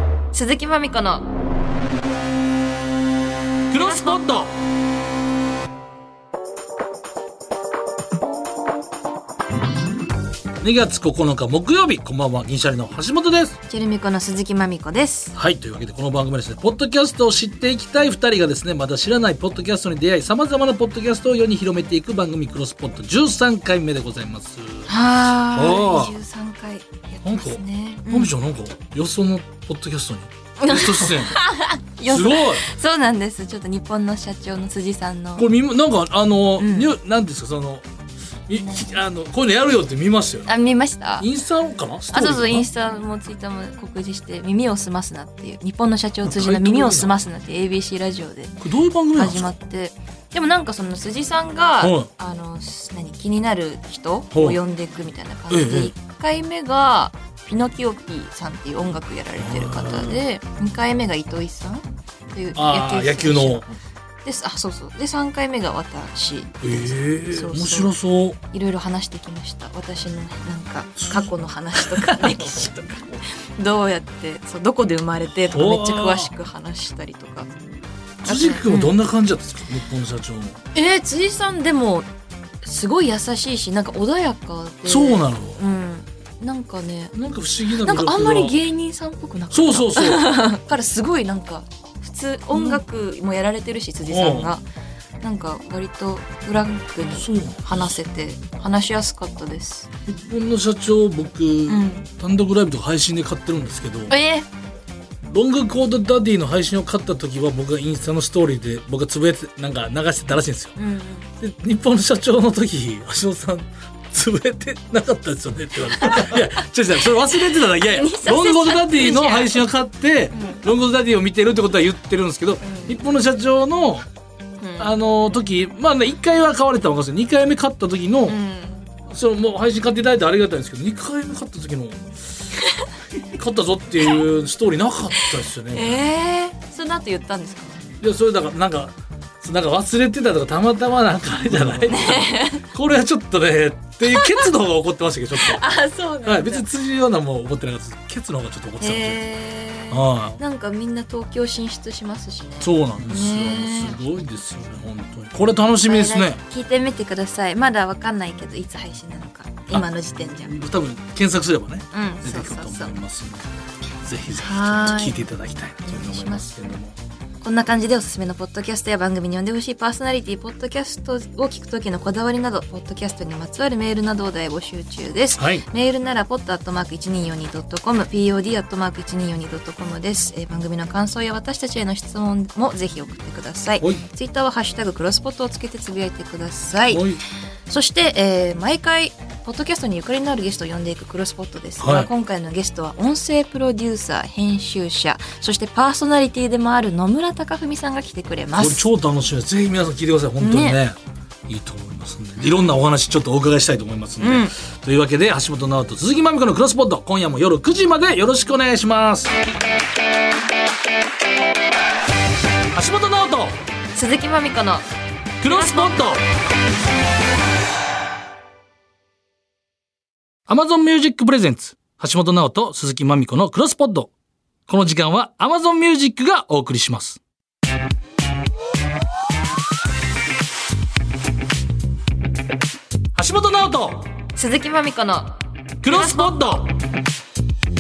鈴木まみこのクロスポット2月9日木曜日こんばんは銀シャリの橋本ですチェルミコの鈴木まみこですはいというわけでこの番組はですねポッドキャストを知っていきたい2人がですねまだ知らないポッドキャストに出会いさまざまなポッドキャストを世に広めていく番組クロスポット13回目でございますはおーー23回やってますねまみちゃんなんかよそのポッドキャストにゲストうん出演 よすそごいそうなんですちょっと日本の社長の辻さんのこれ見まなんかあの、んニュなんですかそのいあのこういうのやるよって見ましたよねあ見ましたインスタかなストーあリーかそうなそうインスタもツイッターも告示して「耳をすますな」っていう日本の社長を通じた「耳をすますな」っていう ABC ラジオでこれどういう番組なんで始すまかってでもなんかその辻さんが、はいあのす何気になる人をほう呼んでいくみたいな感じで、ええ1回目がピノキオピーさんっていう音楽やられてる方で2回目が糸井さんっていうああ野野球球選手のですあそうそうで3回目が私ええそうそう面白そういろいろ話してきました私のなんか過去の話とか 歴史とかどうやってそうどこで生まれてとかめっちゃ詳しく話したりとか辻君はどんな感じだったんですか、日本の社長のえー、辻さんでもすごい優しいしなんか穏やかでそうなのうんなんかねなんか不思議な魅力なんがかあんまり芸人さんっぽくなかったそうそうそうだからすごいなんか普通音楽もやられてるし辻さんがなんか割とフランクにそうなの話せて話しやすかったです日本の社長僕、うん単独ライブとか配信で買ってるんですけどえー、ロングコードダディの配信を買った時は僕がインスタのストーリーで僕がつぶやいてなんか流してたらしいんですようんで日本の社長の時橋本さんつぶれてなかったですよねって言われていやちょっとそれ忘れてただけいやいや 見させロングコードダディのちゃってるじゃん配信を買って、ロングコードダディを見てるってことは言ってるんですけど、日本の社長のうんあの時まあね1回は買われたのかもしれない2回目買った時の、うんそのもう配信買っていただいてありがたいんですけど2回目買った時 の買ったぞっていうストーリーなかったですよね。えー、その後言ったんですかいやそれだからなんかなんか忘れてたとかたまたまなんかあれじゃない、 これはちょっとねっていうケツの方が怒ってましたけどちょっあそうなん と、はい、別に辻ようなもん怒ってなかったですケツの方がちょっと怒ってたんで、えー、はなんかみんな東京進出しますしねいそうなんですよ、ねすごいですよね本当にこれ楽しみですね聞いてみてくださいまだわかんないけどいつ配信なのか今の時点じゃうん多分検索すればね出そてうくるそうとそう思いますのでぜひぜひちょっとはい聞いていただきたいなというふうに思いますけれどもこんな感じでおすすめのポッドキャストや番組に呼んでほしいパーソナリティポッドキャストを聞く時のこだわりなどポッドキャストにまつわるメールなどを大募集中です、はいメールなら pod.1242.com pod.1242.com です、えー番組の感想や私たちへの質問もぜひ送ってくださいはいツイッターはハッシュタグクロスポットをつけてつぶやいてくださいはいそして、えー毎回ポッドキャストにゆかりのあるゲストを呼んでいくクロスポットですが、はい今回のゲストは音声プロデューサー編集者そしてパーソナリティでもある野村貴文さんが来てくれまこれす。超楽しみですぜひ皆さん聞いてください本当にねねいいと思いますんでいろんなお話ちょっとお伺いしたいと思いますので、うんというわけで橋本直人鈴木まみ子のクロスポッド今夜も夜9時までよろしくお願いします橋本直人鈴木まみこのクロスポット Amazon Music Presents 橋本直人鈴木まみ子のクロスポッドこの時間は Amazon Music がお送りします橋本直人鈴木まみこのクロスポッド